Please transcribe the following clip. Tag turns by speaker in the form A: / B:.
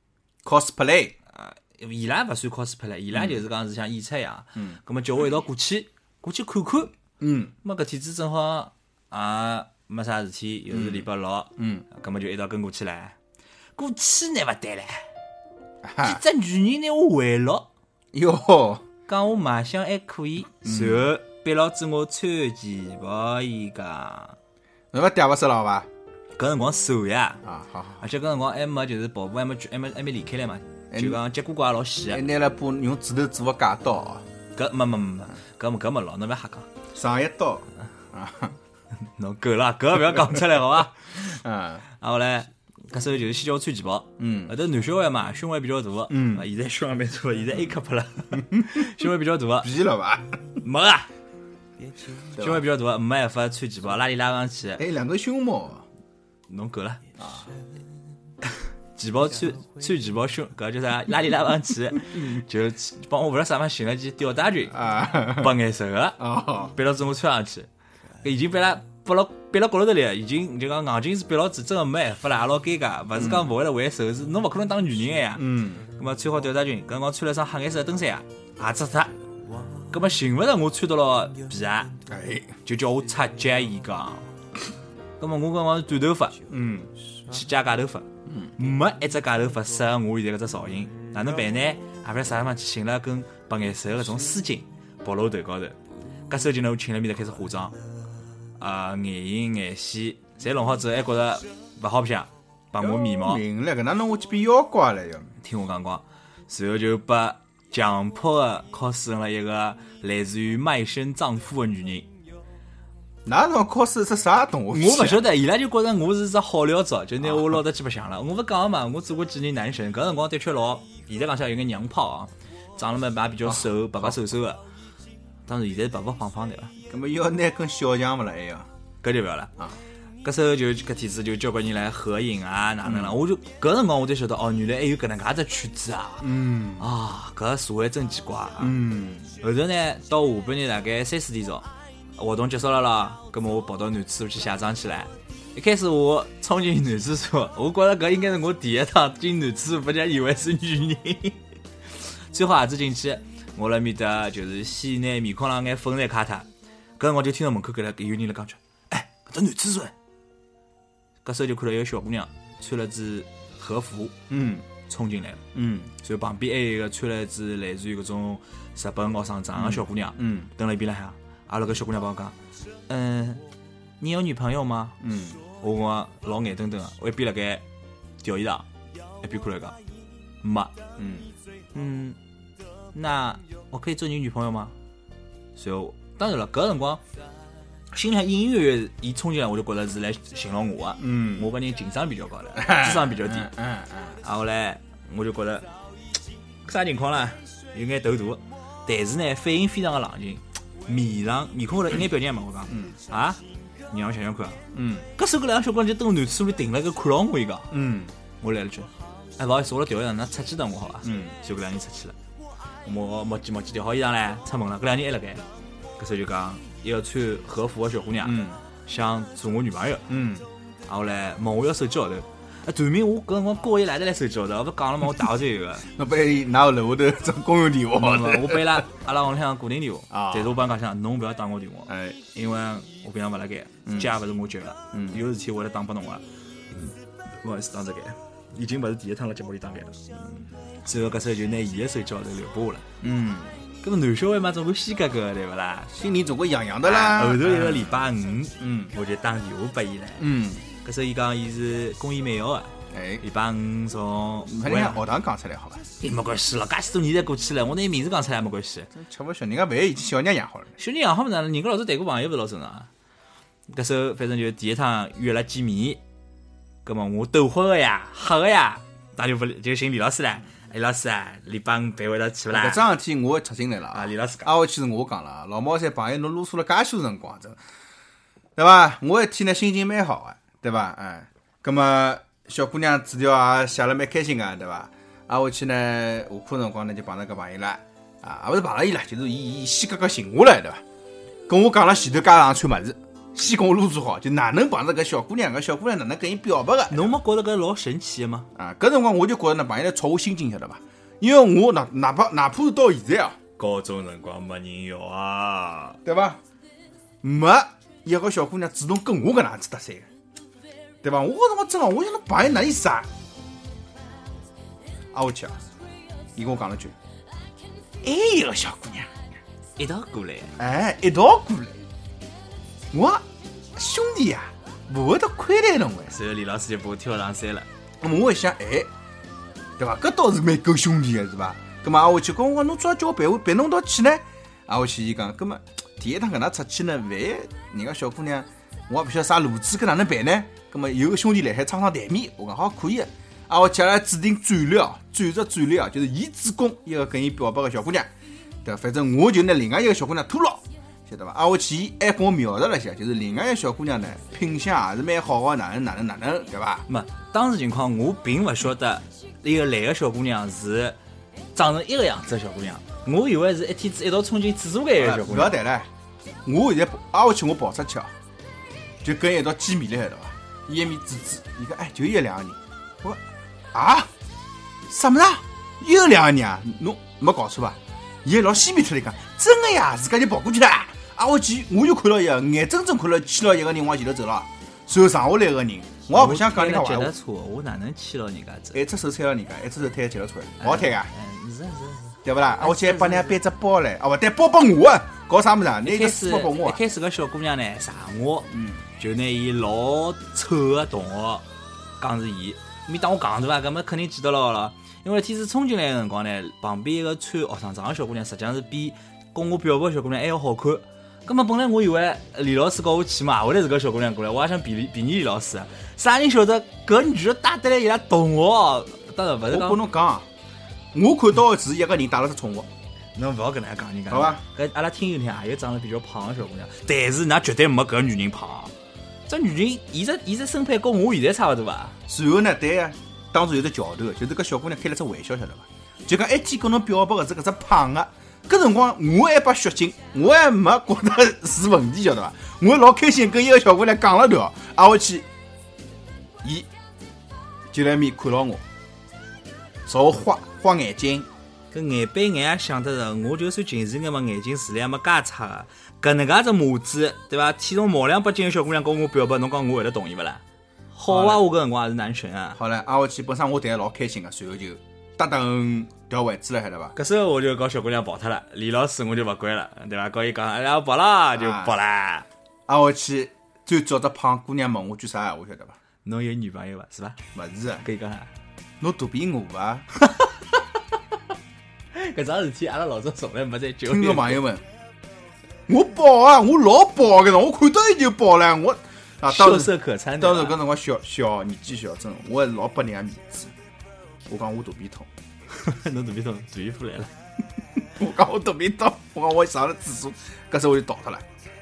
A: ，cosplay，
B: 伊拉勿算 cosplay，伊拉就是讲是像演出一样。嗯。葛末叫我一道过去，过去看看。
A: 嗯
B: 么搿天子正好也没啥事体，又是礼拜六，嗯，搿么就一道跟过去唻。过去呢勿对唻，
A: 哈，
B: 这女人拿我围牢，
A: 哟，
B: 讲我卖相还可以，然后逼牢子我穿旗袍，伊讲
A: 侬勿嗲勿死了好伐？
B: 搿辰光瘦呀，
A: 啊，好好，
B: 而且搿辰光还没就是跑步还没还没还没离开来嘛，就讲结果也老
A: 还
B: 细
A: 哎拿了把用指头做个戒刀啊，
B: 个，搿没没没没，搿么搿没牢，侬勿要瞎讲，
A: 上一刀，
B: 侬够了，搿勿要讲出来好伐？
A: 嗯
B: 啊，后来搿时候就是先叫我穿旗袍，
A: 嗯
B: 后头男小孩嘛，胸围比较大个，嗯，现在胸还蛮大个，现在 A 克不了， 胸围比较大个，
A: 皮了伐？
B: 没啊，胸围比较大个，没办法穿旗袍，拉里拉上去，
A: 哎，两个胸毛，
B: 侬够了啊，旗袍穿穿旗袍胸，搿叫啥？拉里拉上去，就帮我勿知道啥方寻了件吊带裙，
A: 啊，
B: 白颜色个，
A: 哦，
B: 逼牢子我穿上去，搿已经被拉逼牢逼牢角落头来，已经就讲硬劲是逼牢子，真个没办法了，也老尴尬，勿是讲勿会得挽手，是侬勿可能当女人个呀。嗯。葛末穿好吊带裙，搿辰光穿了双黑颜色的登山鞋，鞋子脱，葛末寻勿着我穿到了皮鞋，
A: 哎，
B: 就叫我擦脚，伊讲。葛末我搿辰光是短头发，
A: 嗯，
B: 去剪假头发，没一只假头发适合我现在搿只造型，哪能办呢？也勿晓得啥地方去寻了根白颜色的搿种丝巾，绑辣我头高头。搿手就拿我请了面搭开始化妆，啊、眼影、眼线、侪弄好之后还觉着勿好白相，把我面毛
A: 明了，搿哪能我去变妖怪了要？
B: 听我讲讲，随后就把强迫的敲死成了一个来自于卖身丈夫的女人。
A: 哪能考试是啥动画片？
B: 我勿晓得，伊拉就觉着我是只好料子，就拿我捞得去白相了。我勿讲嘛，我做过几年男神，搿辰光的确老，现在讲起来有眼娘炮啊，长了嘛也比较瘦，白白瘦瘦的。当然现在白白胖胖对伐？
A: 搿么要拿根小强勿啦还要？
B: 搿就勿要了
A: 啊。
B: 搿时候就搿天子就交关人来合影啊，哪能
A: 嗯
B: 了？我就搿辰光我才晓得哦，原来还有搿能介只圈子啊！
A: 嗯
B: 啊，搿社会真奇怪啊！
A: 嗯，
B: 后头呢，到下半日大概三四点钟，活动结束了啦，葛末我跑到男厕所去写账去了。一开始我冲进男厕所， 我觉着搿应该是我第一趟进男厕所，被人家以为是女人。 最后鞋子进去，我辣面搭就是先拿面孔浪眼粉来揩脱，搿辰光就听到门口搿搭有人辣讲句：“哎，搿只男厕所哎！”搿时候就看到一个小姑娘穿了只和服，
A: 嗯
B: 冲进来了。
A: 嗯
B: 所以旁边还有一个穿了一只类似于搿种日本学生装个小姑娘，
A: 嗯
B: 蹲辣一边浪向。阿拉搿小姑娘帮我讲，嗯，你有女朋友吗？
A: 嗯，
B: 我讲老眼瞪瞪个，我一边辣盖吊伊裳，一边看了讲，没，
A: 嗯，
B: 嗯，那我可以做你女朋友吗？随后，当然了，搿辰光心里向隐隐约约，伊冲进来我就觉着是来寻牢我个，
A: 嗯
B: 我搿人情商比较高 了，智商比较低，
A: 嗯嗯，
B: 然后嘞，我就觉得啥情况啦，有眼头大，但是呢，反应非常的冷静，面上面孔高头一眼表情也没。我讲，啊，让我想想看啊，
A: 嗯，
B: 搿时候搿两个小姑娘就蹲男厕所里停了，搿看牢我一个，
A: 嗯
B: 我来了句，哎，勿好意思，我辣调衣裳，㑚出去等我好伐？
A: 嗯，
B: 就搿两人出去了，我墨迹墨迹调好衣裳唻，出门了，搿两人还辣盖，搿时候就讲一个穿和服的小姑娘，
A: 嗯
B: 想做我女朋友。
A: 嗯
B: 然后嘞问我要手机号头，啊，传明我搿辰光高一哪得来手机号头，我勿讲了嘛，我大学只有个，
A: 那被拿楼下头找公用电话
B: 没没我拨伊拉阿拉屋里向固定电话
A: 啊，
B: 但是我帮伊讲想，侬勿要打我电话，
A: 哎，
B: 因为我平常勿辣盖，家也勿是我接个，有事体我会来打拨侬啊个，勿好意思打只盖，已经勿是第一趟辣节目里打盖了，最后搿时候就拿伊个手机号头留拨我了，
A: 嗯，
B: 搿么男小孩嘛总归虚格格个对勿啦？
A: 心里总归痒痒的啦。
B: 后头一个礼拜五，
A: 嗯
B: 我就打电话拨伊了，
A: 嗯，
B: 搿时候伊讲伊是工艺美校个。
A: 哎，
B: 礼拜五从
A: 把人家学堂讲出来好吧？
B: 也没关系了，介许多年侪过去了，我拿伊名字讲出来也没关系。
A: 吃勿消，人家饭已经小人养好了。
B: 小人啊也好么呢，人家老早谈过朋友，勿是老正常啊。搿时候反正就是第一趟约了见面，葛么我斗花个呀，黑个呀，那就勿就寻李老师啦。李老师啊，礼拜五陪我一道去勿啦
A: 搿？桩事体我插进来了
B: 啊，李老师讲，
A: 挨下去是我讲了啊，老毛三朋友侬啰嗦了介许多辰光，真的对伐？我一天呢心情蛮好个、对伐？哎，葛么小姑娘纸条也写了蛮开心个、对伐？挨下去呢，下课辰光呢就碰到搿朋友啦，啊，也勿是碰到伊啦，就是伊伊先格格寻我来，对伐？跟我讲了前头街上穿物事，先跟我啰嗦好，就哪能碰着搿小姑娘，搿小姑娘哪能跟伊表白个？
B: 侬没觉着搿老神奇个吗？
A: 啊，搿辰光我就觉着呢，朋友来戳我心境，晓得伐？因为我哪哪怕哪怕是到现在啊。
B: 高中辰光没人要啊，
A: 对伐？没一个小姑娘主动跟我搿能样子搭讪的，对伐？我搿辰光真个，我想侬朋友哪有啥？啊，我去啊！伊跟我讲了句，还有一个小姑娘，
B: 一道过来。
A: 哎，一道过来，我兄弟啊，勿会得亏待侬个。
B: 随后李老师就把我挑上山了。
A: 那么我一想，哎，对伐？搿倒是蛮够兄弟个是伐？葛么啊，我去跟我讲，侬最好叫我陪我陪侬一道去呢。啊，我去伊讲，葛么第一趟搿能出去呢，万一人家小姑娘，我也勿晓得啥路子，搿哪能办呢？葛么有个兄弟辣海撑撑台面，我讲好可以个。啊，我去阿拉制定战略哦，战术战略哦，就是伊主攻一个跟伊表白个小姑娘，对伐？反正我就拿另外一个小姑娘拖牢。晓得伐？啊，我去，伊还跟我描述了一下，就是另外一个小姑娘呢，品相也是蛮好个，哪能哪能哪能，对伐？
B: 没，当时情况我并勿晓得那个来个小姑娘是长成一个样子的小姑娘，我以为是一天子一道冲进厕所间
A: 啊
B: 个小姑
A: 不要
B: 娘。
A: 谈了，我现在跑挨下去我跑出去啊，就跟伊一道见面了，晓得伐？伊啊一面指指，伊讲哎，就一两个人。我说啊，什么啦？又两个人啊？侬没搞错伐？伊还老嬉皮脱了讲，真个呀，自家就跑过去了。挨下去我就看到一个，眼睁睁看到牵牢一个人往前头走了，随后剩下来一个人，我也勿想讲人家
B: 我
A: 坏
B: 开了
A: 话
B: 脚踏，车，我哪能牵牢人家走？
A: 一只手搀牢人家，哎一只手推脚踏车，勿好推个。
B: 嗯，是啊是
A: 对勿啦？啊，我去还帮人家背只包唻，啊勿对，包拨我啊，搞啥物事啊？拿一嗯
B: 啊。开
A: 个书
B: 始
A: 包拨我
B: 一
A: 啊，
B: 开始个小姑娘呢，傻我，就拿伊老丑个同学讲是伊，没当我戆对伐？搿么肯定记得牢了。因为天子冲进来个辰光呢，旁边一个穿学生装个小姑娘，实际上是比跟我表白小姑娘还要好看。葛么本来我以为李老师告我去嘛，回来是搿小姑娘过来，我也想便宜便宜李老师。啥人晓得搿女的带得来伊拉同学，当然勿是
A: 我
B: 讲
A: 跟侬讲啊，我看到的只是一个人带了只宠物，
B: 侬勿要搿能介讲人家，
A: 好吧？
B: 搿阿拉听友里向也有长得比较胖个小姑娘，但是㑚绝对没搿女人胖。这女人，伊只伊只身板跟我现在差勿多伐？
A: 然后呢，对啊，当时有只桥头，就是搿小姑娘开了只玩笑，晓得伐？就讲一见跟侬表白个是搿只胖个，搿辰光我还把血精，我还没觉得是问题，晓得伐？我老开心跟一个小姑娘讲了条，挨下去，伊就来面看牢我，朝我花花眼睛，
B: 搿眼板眼也想得着，我就算近视眼嘛，眼睛视力也没介差个。搿能介只模子，对伐？体重毛两百斤个小姑娘跟我表白，侬讲我会得同意勿啦？好啊，我搿辰光也是男神啊。
A: 好了，挨下去，本身我谈老开心个，随后就哒噔掉位置了，晓得伐？
B: 搿时候我就搞小姑娘跑脱了，李老师我就勿管了，对伐？告伊讲，哎呀，跑啦就
A: 啊
B: 跑啦。
A: 挨下啊去，最早只胖姑娘问我句啥闲话，晓得伐？
B: 侬有女朋友伐？是伐？
A: 勿是啊，
B: 可以讲啊。
A: 侬肚皮饿 伐？
B: 搿桩事体阿拉老早从来没在酒
A: 听众朋友们，我饱啊，我老饱搿种，我看到伊就饱了，我啊，当
B: 秀
A: 时
B: 色可餐的
A: 当时
B: 啊。
A: 搿辰光小小年纪小，真的我还老拨人家面子。我讲我肚皮痛，
B: 侬准备从随夫来了，
A: 我讲我肚皮痛，我讲我上了厕所，搿时候我就倒 脱了。